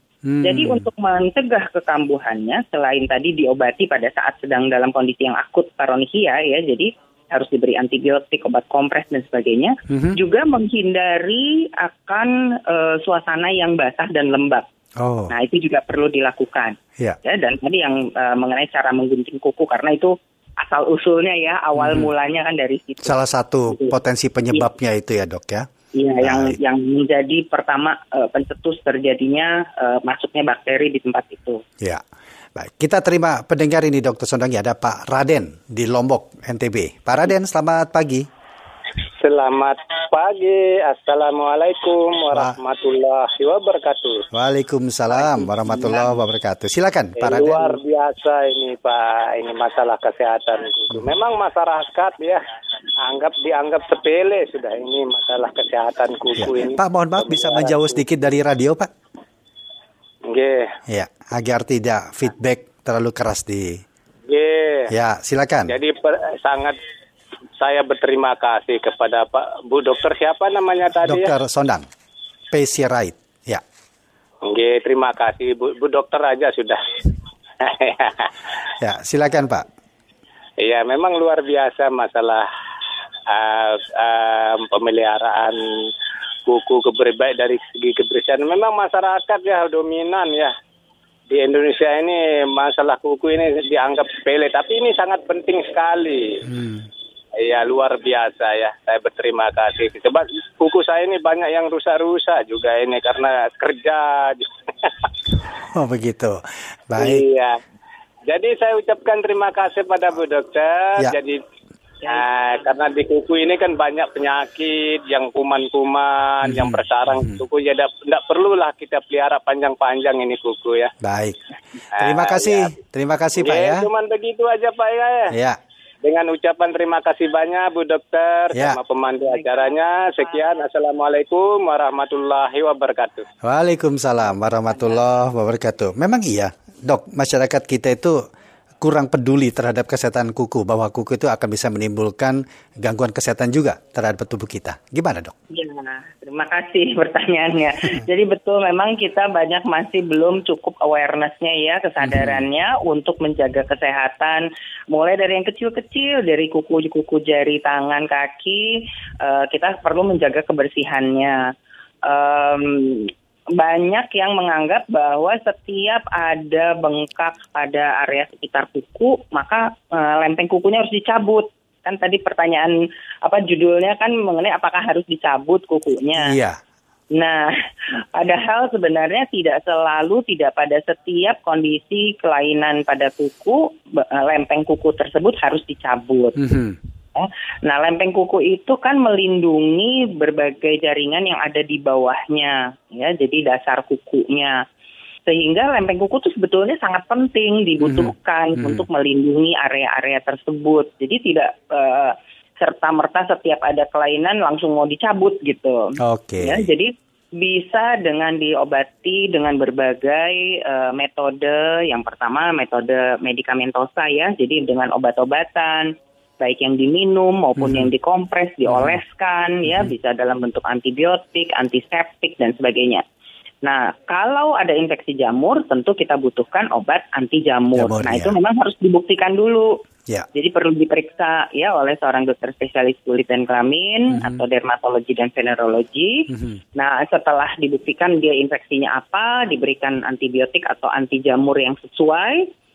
Hmm. Jadi untuk mencegah kekambuhannya, selain tadi diobati pada saat sedang dalam kondisi yang akut paronikia ya, jadi harus diberi antibiotik, obat kompres dan sebagainya, hmm. juga menghindari akan uh, suasana yang basah dan lembab. Oh. Nah itu juga perlu dilakukan. Yeah. Ya dan tadi yang uh, mengenai cara menggunting kuku karena itu asal usulnya ya awal hmm. mulanya kan dari situ. Salah satu potensi penyebabnya ya. itu ya dok ya. Iya, yang yang menjadi pertama uh, pencetus terjadinya uh, masuknya bakteri di tempat itu. Ya. Baik, kita terima pendengar ini Dokter Sondang ya ada Pak Raden di Lombok, NTB. Pak Raden, selamat pagi. Selamat pagi. Assalamualaikum warahmatullahi wabarakatuh. Waalaikumsalam warahmatullahi wabarakatuh. Silakan Pak Raden. Luar biasa ini Pak, ini masalah kesehatan. Memang masyarakat ya anggap dianggap sepele sudah ini masalah kesehatan kuku ya. ini. Pak, mohon maaf bisa menjauh sedikit dari radio, Pak. Oke. Ya, agar tidak feedback terlalu keras di. Oke. Ya, silakan. Jadi per, sangat saya berterima kasih kepada Pak Bu Dokter siapa namanya tadi Dokter ya? Sondang. PC Right. Ya. Oke, terima kasih Bu, Bu Dokter aja sudah. ya, silakan Pak. Iya, memang luar biasa masalah uh, uh, pemeliharaan kuku keberbaik dari segi kebersihan. Memang masyarakat ya dominan ya di Indonesia ini masalah kuku ini dianggap sepele, tapi ini sangat penting sekali. Hmm. Iya luar biasa ya. Saya berterima kasih. Sebab buku saya ini banyak yang rusak-rusak juga ini karena kerja. oh begitu. Baik. Iya. Jadi saya ucapkan terima kasih pada Bu Dokter. Ya. Jadi Nah, karena di kuku ini kan banyak penyakit yang kuman-kuman, hmm. yang bersarang hmm. kuku. Ya tidak perlulah kita pelihara panjang-panjang ini kuku ya. Baik. Terima nah, kasih. Ya. Terima kasih Pak ya. Cuman begitu aja Pak ya. Ya. Dengan ucapan terima kasih banyak Bu Dokter ya. sama pemandu acaranya. Sekian. Assalamualaikum warahmatullahi wabarakatuh. Waalaikumsalam warahmatullahi wabarakatuh. Memang iya, Dok, masyarakat kita itu kurang peduli terhadap kesehatan kuku bahwa kuku itu akan bisa menimbulkan gangguan kesehatan juga terhadap tubuh kita. Gimana dok? Ya, terima kasih pertanyaannya. Jadi betul memang kita banyak masih belum cukup awarenessnya ya kesadarannya hmm. untuk menjaga kesehatan mulai dari yang kecil-kecil dari kuku-kuku jari tangan kaki uh, kita perlu menjaga kebersihannya. Um, banyak yang menganggap bahwa setiap ada bengkak pada area sekitar kuku, maka uh, lempeng kukunya harus dicabut. Kan tadi pertanyaan apa judulnya kan mengenai apakah harus dicabut kukunya. Iya. Nah, padahal sebenarnya tidak selalu, tidak pada setiap kondisi kelainan pada kuku, lempeng kuku tersebut harus dicabut. Mm -hmm. Ya. Nah, lempeng kuku itu kan melindungi berbagai jaringan yang ada di bawahnya, ya. Jadi dasar kukunya. Sehingga lempeng kuku itu sebetulnya sangat penting dibutuhkan Mhm. untuk melindungi area-area tersebut. Jadi tidak uh, serta merta setiap ada kelainan langsung mau dicabut gitu. Oke. Ya, jadi bisa dengan diobati dengan berbagai uh, metode. Yang pertama metode medikamentosa ya, jadi dengan obat-obatan baik yang diminum maupun Mhm. yang dikompres, dioleskan ya, bisa dalam bentuk antibiotik, antiseptik dan sebagainya. Nah, kalau ada infeksi jamur, tentu kita butuhkan obat anti jamur. Jamur, nah, ya. itu memang harus dibuktikan dulu. Ya. Jadi perlu diperiksa ya oleh seorang dokter spesialis kulit dan kelamin Mhm. atau dermatologi dan venerologi. Mhm. Nah, setelah dibuktikan dia infeksinya apa, diberikan antibiotik atau anti jamur yang sesuai.